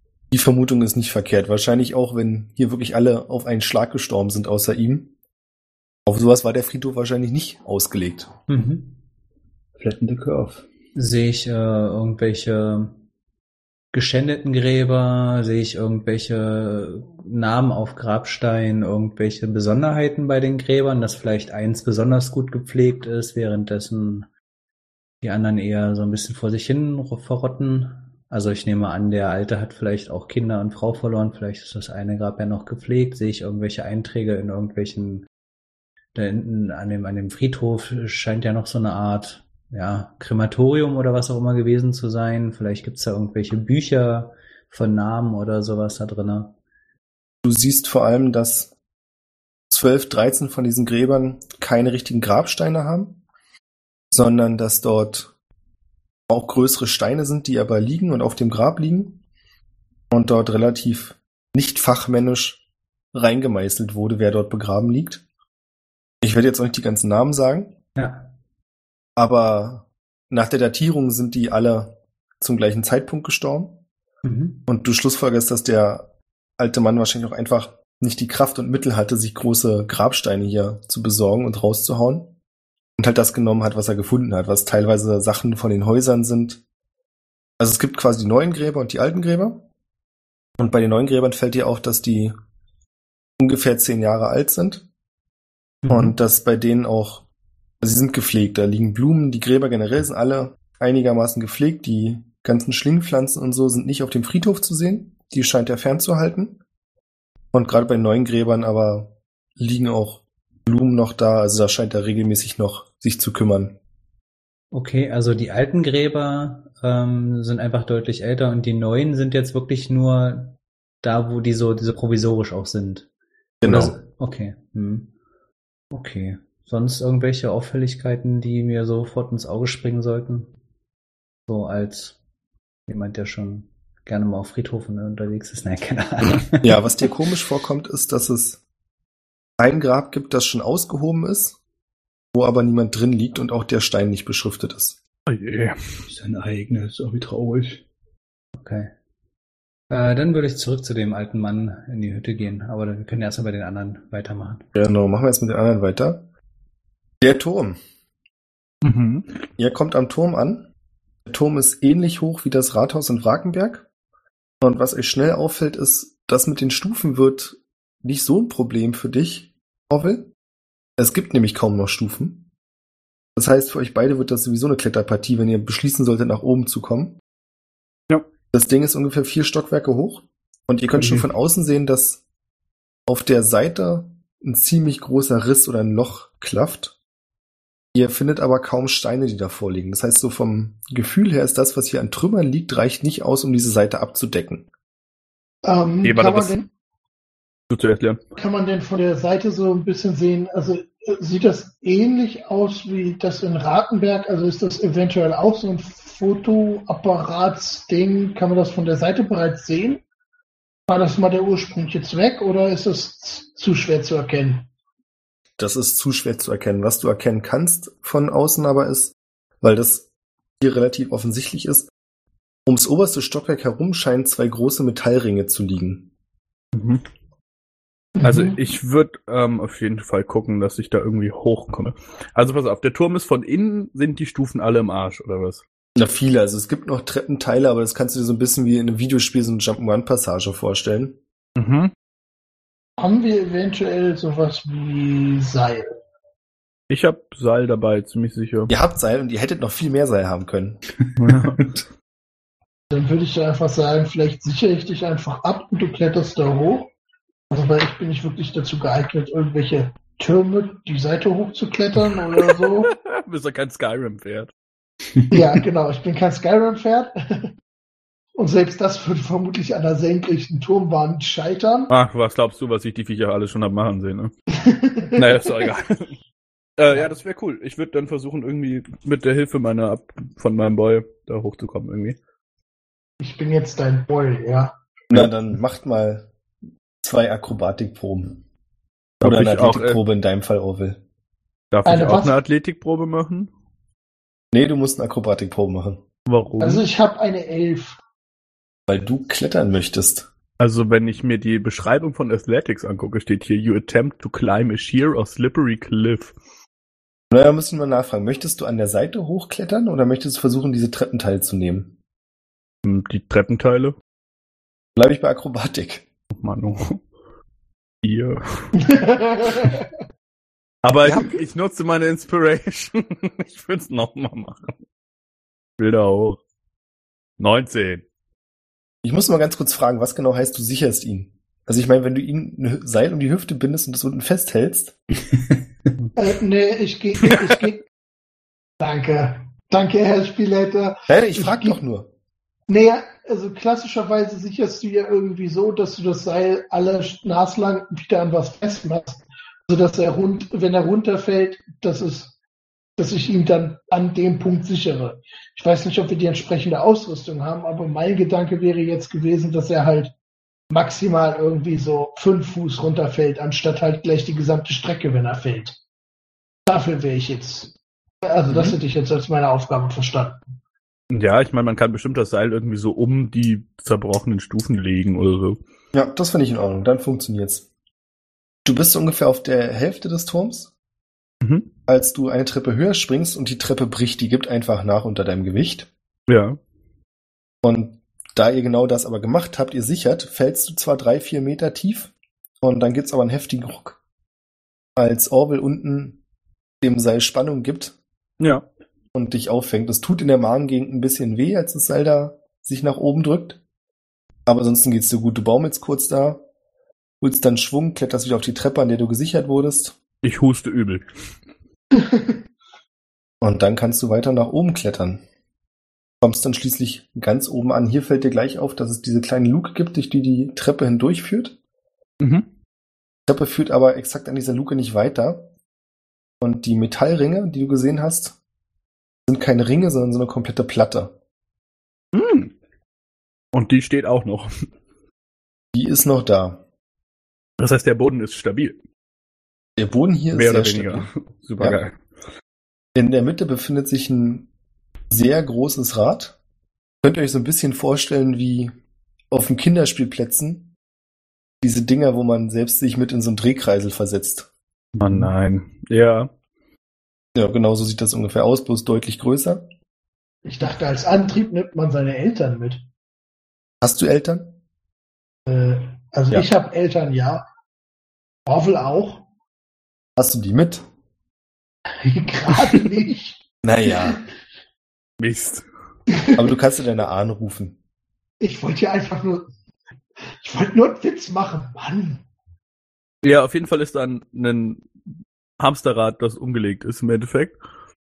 Die Vermutung ist nicht verkehrt. Wahrscheinlich auch, wenn hier wirklich alle auf einen Schlag gestorben sind, außer ihm. Auf sowas war der Friedhof wahrscheinlich nicht ausgelegt. Mhm. Flatten the curve. Sehe ich äh, irgendwelche geschändeten Gräber, sehe ich irgendwelche Namen auf Grabsteinen, irgendwelche Besonderheiten bei den Gräbern, dass vielleicht eins besonders gut gepflegt ist, währenddessen die anderen eher so ein bisschen vor sich hin verrotten. Also ich nehme an, der Alte hat vielleicht auch Kinder und Frau verloren, vielleicht ist das eine Grab ja noch gepflegt, sehe ich irgendwelche Einträge in irgendwelchen, da hinten an dem, an dem Friedhof scheint ja noch so eine Art ja, Krematorium oder was auch immer gewesen zu sein. Vielleicht gibt's da irgendwelche Bücher von Namen oder sowas da drin. Du siehst vor allem, dass 12, 13 von diesen Gräbern keine richtigen Grabsteine haben, sondern dass dort auch größere Steine sind, die aber liegen und auf dem Grab liegen und dort relativ nicht fachmännisch reingemeißelt wurde, wer dort begraben liegt. Ich werde jetzt auch nicht die ganzen Namen sagen, Ja. aber nach der Datierung sind die alle zum gleichen Zeitpunkt gestorben. Mhm. Und du schlussfolgerst, dass der alte Mann wahrscheinlich auch einfach nicht die Kraft und Mittel hatte, sich große Grabsteine hier zu besorgen und rauszuhauen. Und halt das genommen hat, was er gefunden hat, was teilweise Sachen von den Häusern sind. Also es gibt quasi die neuen Gräber und die alten Gräber. Und bei den neuen Gräbern fällt dir auch, dass die ungefähr zehn Jahre alt sind. Mhm. Und dass bei denen auch, also sie sind gepflegt, da liegen Blumen, die Gräber generell sind alle einigermaßen gepflegt, die ganzen Schlingpflanzen und so sind nicht auf dem Friedhof zu sehen, die scheint er fernzuhalten. Und gerade bei neuen Gräbern aber liegen auch Blumen noch da, also da scheint er regelmäßig noch sich zu kümmern. Okay, also die alten Gräber ähm, sind einfach deutlich älter und die neuen sind jetzt wirklich nur da, wo die so, diese provisorisch auch sind. Genau. Oder, s- okay. Hm. Okay. Sonst irgendwelche Auffälligkeiten, die mir sofort ins Auge springen sollten? So als jemand, der schon gerne mal auf Friedhofen unterwegs ist. Nein, keine Ahnung. Ja, was dir komisch vorkommt, ist, dass es ein Grab gibt, das schon ausgehoben ist, wo aber niemand drin liegt und auch der Stein nicht beschriftet ist. Oh je. Sein eigenes, oh wie traurig. Okay. Äh, dann würde ich zurück zu dem alten Mann in die Hütte gehen. Aber wir können erstmal bei den anderen weitermachen. Genau, machen wir jetzt mit den anderen weiter. Der Turm. Mhm. Ihr kommt am Turm an. Der Turm ist ähnlich hoch wie das Rathaus in Wrakenberg. Und was euch schnell auffällt, ist, das mit den Stufen wird nicht so ein Problem für dich, Orwell. Es gibt nämlich kaum noch Stufen. Das heißt, für euch beide wird das sowieso eine Kletterpartie, wenn ihr beschließen solltet, nach oben zu kommen. Ja. Das Ding ist ungefähr vier Stockwerke hoch. Und ihr könnt schon Mhm. von außen sehen, dass auf der Seite ein ziemlich großer Riss oder ein Loch klafft. Ihr findet aber kaum Steine, die davor liegen. Das heißt, so vom Gefühl her ist das, was hier an Trümmern liegt, reicht nicht aus, um diese Seite abzudecken. Ähm, Hey, warte, kann, man was- den, Du zuerst lernen. kann man den von der Seite so ein bisschen sehen? Also äh, sieht das ähnlich aus wie das in Ratenberg? Also ist das eventuell auch so ein Fotoapparatsding? Kann man das von der Seite bereits sehen? War das mal der ursprüngliche Zweck oder ist es z- zu schwer zu erkennen? Das ist zu schwer zu erkennen. Was du erkennen kannst von außen aber ist, weil das hier relativ offensichtlich ist, ums oberste Stockwerk herum scheinen zwei große Metallringe zu liegen. Mhm. Also Mhm. ich würde ähm, auf jeden Fall gucken, dass ich da irgendwie hochkomme. Also pass auf, der Turm ist von innen, sind die Stufen alle im Arsch, oder was? Na viele, also es gibt noch Treppenteile, aber das kannst du dir so ein bisschen wie in einem Videospiel so eine Jump'n'Run-Passage vorstellen. Mhm. Haben wir eventuell sowas wie Seil? Ich habe Seil dabei, ziemlich sicher. Ihr habt Seil und ihr hättet noch viel mehr Seil haben können. Dann würde ich dir einfach sagen, vielleicht sichere ich dich einfach ab und du kletterst da hoch. Also weil ich bin nicht wirklich dazu geeignet, irgendwelche Türme die Seite hochzuklettern oder so. Bis er kein Skyrim-Pferd. ja, genau, ich bin kein Skyrim-Pferd. Und selbst das würde vermutlich an der senkrechten Turmwand scheitern. Ach, was glaubst du, was ich die Viecher alle schon hab machen sehen, ne? Naja, ist doch egal. äh, ja, das wäre cool. Ich würde dann versuchen, irgendwie mit der Hilfe meiner Ab von meinem Boy da hochzukommen irgendwie. Ich bin jetzt dein Boy, ja. Na, dann macht mal zwei Akrobatikproben. Hab Oder eine ich auch, äh, Athletikprobe in deinem Fall, Orwell. Darf Eine ich auch was? eine Athletikprobe machen? Nee, du musst eine Akrobatikprobe machen. Warum? Also Also, ich habe eine Elf. Weil du klettern möchtest. Also wenn ich mir die Beschreibung von Athletics angucke, steht hier, you attempt to climb a sheer or slippery cliff. Naja, müssen wir nachfragen. Möchtest du an der Seite hochklettern oder möchtest du versuchen, diese Treppen teilzunehmen? Hm, Die Treppenteile? Bleibe ich bei Akrobatik. Oh Mann, oh. Hier. Dann Aber ich, ich nutze meine Inspiration. ich würde es nochmal machen. Will da hoch. 19. Ich muss mal ganz kurz fragen, was genau heißt, du sicherst ihn? Also ich meine, wenn du ihm ein Hü- Seil um die Hüfte bindest und das unten festhältst, äh, nee, ich gehe. Ich geh. Danke. Danke, Herr Spielleiter. Hä, ich frage doch nur. Naja, also klassischerweise sicherst du ja irgendwie so, dass du das Seil alle naslang wieder an was festmachst, sodass er rund, wenn er runterfällt, dass es, dass ich ihn dann an dem Punkt sichere. Ich weiß nicht, ob wir die entsprechende Ausrüstung haben, aber mein Gedanke wäre jetzt gewesen, dass er halt maximal irgendwie so fünf Fuß runterfällt, anstatt halt gleich die gesamte Strecke, wenn er fällt. Dafür wäre ich jetzt. Also das hätte ich jetzt als meine Aufgabe verstanden. Ja, ich meine, man kann bestimmt das Seil irgendwie so um die zerbrochenen Stufen legen oder so. Ja, das finde ich in Ordnung. Dann funktioniert's. Du bist so ungefähr auf der Hälfte des Turms, Mhm. als du eine Treppe höher springst und die Treppe bricht. Die gibt einfach nach unter deinem Gewicht. Ja. Und da ihr genau das aber gemacht habt, ihr sichert, fällst du zwar drei, vier Meter tief und dann gibt's aber einen heftigen Ruck. Als Orwell unten dem Seil Spannung gibt Ja. und dich auffängt. Das tut in der Magengegend ein bisschen weh, als das Seil da sich nach oben drückt. Aber ansonsten geht's dir gut. Du baumelst kurz da, holst dann Schwung, kletterst wieder auf die Treppe, an der du gesichert wurdest. Ich huste übel. Und dann kannst du weiter nach oben klettern. Kommst dann schließlich ganz oben an. Hier fällt dir gleich auf, dass es diese kleine Luke gibt, durch die die Treppe hindurchführt. Mhm. Die Treppe führt aber exakt an dieser Luke nicht weiter. Und die Metallringe, die du gesehen hast, sind keine Ringe, sondern so eine komplette Platte. Mhm. Und die steht auch noch. Die ist noch da. Das heißt, der Boden ist stabil. Der Boden hier Mehr ist sehr oder weniger. stabil. Super geil. In der Mitte befindet sich ein sehr großes Rad. Könnt ihr euch so ein bisschen vorstellen, wie auf den Kinderspielplätzen diese Dinger, wo man selbst sich mit in so einen Drehkreisel versetzt. Oh nein. Ja. Ja, genau so sieht das ungefähr aus, bloß deutlich größer. Ich dachte, als Antrieb nimmt man seine Eltern mit. Hast du Eltern? Äh, also Ja. ich habe Eltern, ja. Orwell auch. Hast du die mit? Gerade nicht. Naja. Mist. Aber du kannst ja deine Ahnen rufen. Ich wollte ja einfach nur. Ich wollte nur einen Witz machen. Mann. Ja, auf jeden Fall ist da ein, ein Hamsterrad, das umgelegt ist im Endeffekt.